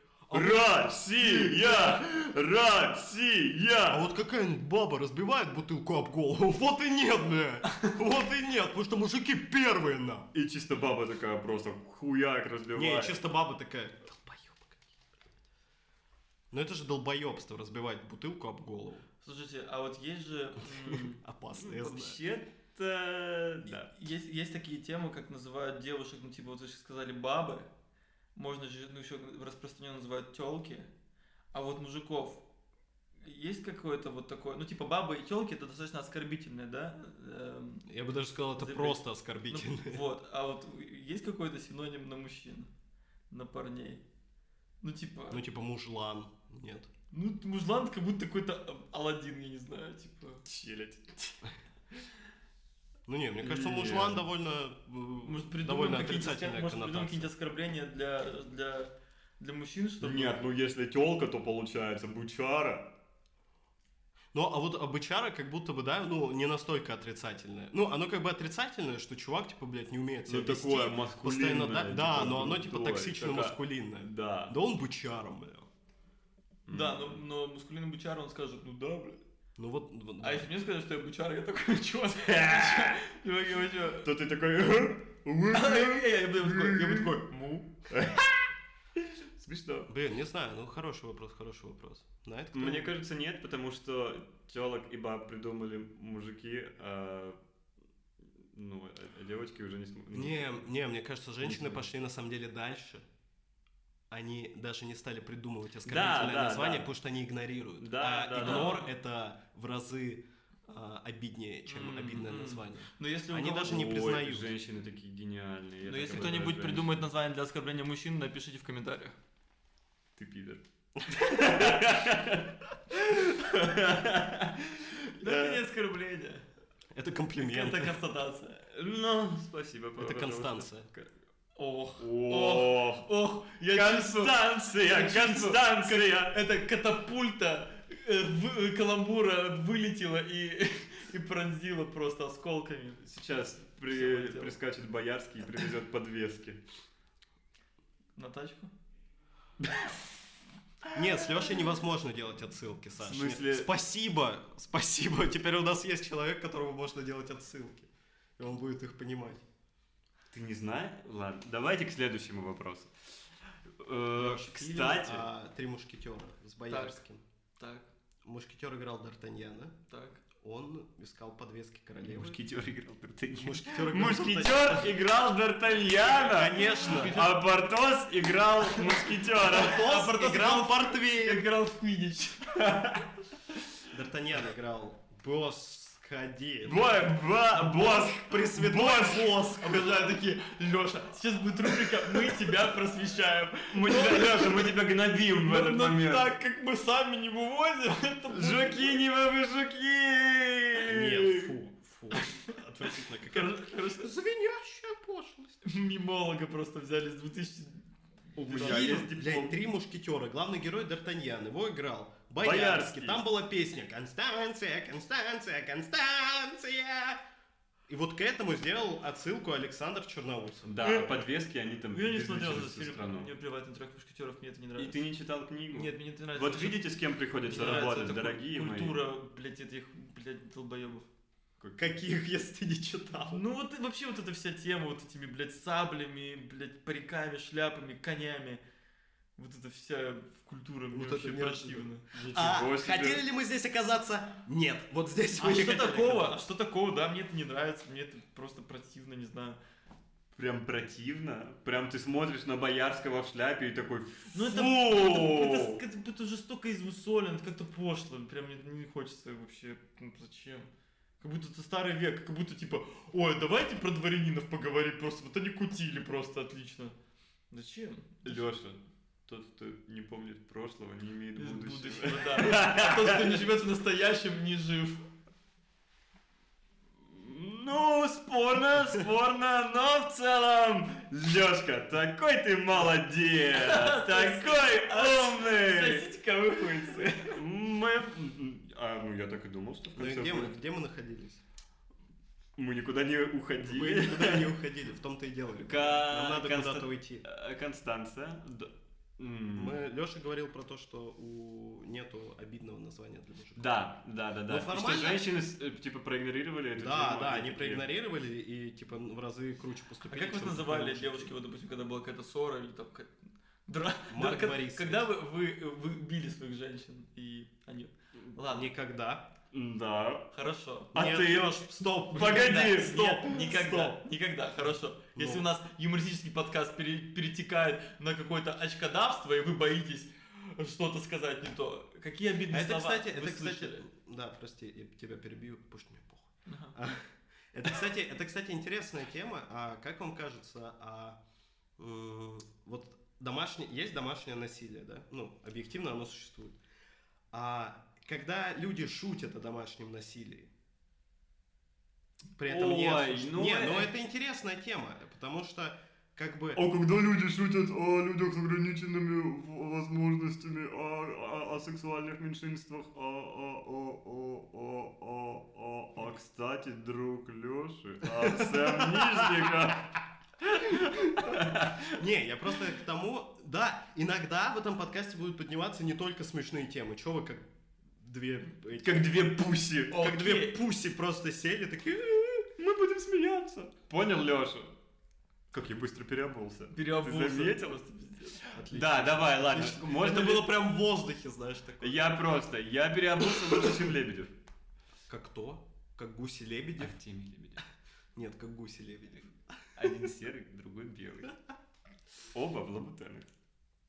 Россия! А Россия! вот какая-нибудь баба разбивает бутылку об голову, вот и нет, бля. Вот и нет, потому что мужики первые, на. И чисто баба такая просто хуяк Не, разбивает. чисто баба такая, долбоёбы какие, блядь». Ну это же долбоебство, разбивать бутылку об голову. Слушайте, а вот есть же... м, Опасно, Ну, я знаю. Вообще-то... Да. Есть, есть такие темы, как называют девушек, ну типа вот вы сейчас сказали бабы, можно же, ну еще распространенно называют телки, а вот мужиков есть какое-то вот такое, ну типа бабы и телки это достаточно оскорбительное, да? эм, Я бы даже сказал, это Забей. просто ну, оскорбительно. вот, а вот есть какой-то синоним на мужчин, на парней? Ну, типа, Ну, типа мужлан. Нет. ну, мужлан как будто какой-то Алладин, я не знаю, типа. Челядь. Ну не, мне кажется, И- мужлан довольно, э, Может, придумаем довольно какие-то, отрицательная может, придумаем какие-нибудь коннотация. оскорбления для, для, для мужчин, чтобы... Нет, ну если телка, то получается бучара. Ну, а вот обычара как будто бы, да, ну, не настолько отрицательное. Ну, оно как бы отрицательное, что чувак, типа, блядь, не умеет себя Ну вести. такое Постоянно, маскулинное. да, типа, да, но оно, типа, крутое, такая- токсично-маскулинное. Да. Да он бычаром, бля. Да, но, но мускулинный бычар, он скажет, ну да, бля. Ну вот, вот, А да. если мне скажут, что я бычар, я такой, чё? ты?» Чувак, я вообще... То ты такой... «Э, «Вы». Я буду такой, я буду такой, му. э». Смешно. Блин, не знаю, ну, хороший вопрос, хороший вопрос. На это кто? Мне кажется, нет, потому что телок и баб придумали мужики, а, ну, а- а девочки уже не смогут. Не, не, мне кажется, женщины знаю. пошли на самом деле дальше. Они даже не стали придумывать Да, оскорбительное да, название, да. потому что они игнорируют. Да, а да, да. игнор это в разы а, обиднее, чем М-м-м. М, обидное м. название. Но если у Они кого-то- даже не признают. Женщины такие гениальные. я Но так если обожаю кто-нибудь женщин. придумает название для оскорбления мужчин, напишите в комментариях. Ты пидор. Да это не оскорбление. Это комплимент. Это констатация. Ну, спасибо, Это пожалуйста. Констанция. Ох. Ох. Ох, я чувствую. Констанция, Я чувствую, Констанция. Это катапульта э, в- э, каламбура вылетела и, и пронзила просто осколками. Сейчас Всё при- улетело. прискачет Боярский и привезет подвески. На тачку? Нет, с Лешей невозможно делать отсылки, Саша. В смысле? Нет. Спасибо, спасибо. Теперь у нас есть человек, которому можно делать отсылки. И он будет их понимать. Ты не знаешь? Ладно, давайте к следующему вопросу. Э, Лёш, фильм, Кстати, а, Три мушкетера с Боярским. Так, Мушкетер играл Д'Артаньяна. так. Он искал подвески королевы. мушкетер играл Д'Артаньяна. Мушкетер играл Мушкетер играл Д'Артаньяна, Конечно. а Портос играл Мушкетера. Д'Артаньян. А Портос играл портвейн. Играл в квиддич. Д'Артаньян играл босс, ходи. Бо- бо- Босс, Пресвятой босс. босс. Обожаю такие, Леша, сейчас будет рубрика «Мы тебя просвещаем». Мы тебя, Леша, мы тебя гнобим в Но, этот но момент. Ну, так как мы сами не вывозим, это будет- Жукинева вы жуки! Нет, фу, фу. Отвратительно, какая Кор- короче, звенящая пошлость. мимолога просто взяли с 2000... У меня Фильм, есть блядь, диплом. три мушкетера. Главный герой Д'Артаньян. Его играл Боярский. Боярский. Там была песня «Констанция, Констанция, Констанция». И вот к этому сделал отсылку Александр Черноусов. Да, а подвески они там Я не излечили смотрел этот всю фильм, страну. мне плевать на трех мушкетеров, мне это не И нравится. ты не читал книгу? Нет, мне это не нравится. Вот Мне видите, с кем приходится нравится работать, эта куль- дорогие мои. Культура, блядь, этих, блядь, долбоебов. Каких, если не читал? Ну вот и вообще вот эта вся тема вот этими, блядь, саблями, блядь, париками, шляпами, конями. Вот эта вся культура мне Вот это вообще не противна. Ничего себе. А хотели ли мы здесь оказаться? Нет, вот здесь А, А мы не что хотели такого? А оказаться. что такого? Да, мне это не нравится, мне это просто противно, не знаю. Прям противно. Прям ты смотришь на Боярского в шляпе и такой Ну это, это, фу! это, это, это жестоко измусолено, это как-то пошло, прям мне не хочется вообще, ну зачем? Как будто это старый век, как будто типа, ой, давайте про дворянинов поговорим, просто вот они кутили просто отлично. Зачем? Леша, тот, кто не помнит прошлого, не имеет Из будущего. будущего, да. А тот, кто не живет в настоящем, не жив. Ну, спорно, спорно, но в целом, Лешка, такой ты молодец, такой умный. Сосите-ка вы хуйцы. Мы... А, ну я так и думал, что в Ну и конце где мы, будет. где мы находились? мы никуда не Мы уходили. никуда не уходили, в том-то и дело. Ка- Нам надо Констан- куда-то уйти. Э, Констанция. да. М. Мы, Леша говорил про то, что у нету обидного названия для мужиков. Да, да, да, да. Ну, И что формально- женщины с- э, типа проигнорировали эту Да, тему, да, они они такие, проигнорировали и типа в разы круче А поступили. как вас чем называли мужики. девушки, вот, допустим, когда была какая-то ссора или там какая-то... Дра... Марк Да, ко- Борисович. Когда вы, вы, вы били своих женщин, и они... Ладно, Никогда. Да. хорошо. А Нет, ты- Лёш, стоп. Погоди, Никогда, стоп, нет, никогда, стоп. никогда, хорошо. Ну. Если у нас юмористический подкаст пере- перетекает на какое-то очкодавство, и вы боитесь что-то сказать не то, какие А обидные это, слова кстати, вы это, кстати, слышали? да, прости, я тебя перебью, потому что мне похуй. А, Ага. Это, кстати, это, кстати, интересная тема. А как вам кажется, а, м, вот домашнее, есть домашнее насилие, да? Ну, объективно оно существует. А когда люди шутят о домашнем насилии, при этом не... Ой, осуж- ну не, э- ну это интересная тема, потому что как бы... А когда люди шутят о людях с ограниченными в- возможностями, о, о- о сексуальных меньшинствах, о, о, о, о, о, о, о, а, кстати, друг Лёши, а Сэм Нижников. Не, я просто к тому, да, иногда в этом подкасте будут подниматься не только смешные темы. Чего вы как две... эти- Как две пуси. как две Окей. пуси просто сели, такие... «Э, Мы будем смеяться. Понял, Лёша? Как я быстро переобулся. Переобулся. Ты заметил? Отлично. Да, давай, ладно. Это Можно было было... прям в воздухе, знаешь, такое. Я просто, я переобулся лучше, чем Лебедев. Как кто? Как гуси-лебедев? Артемий Лебедев. Нет, как гуси-лебедев. Один серый, другой белый. Оба в лабутенах.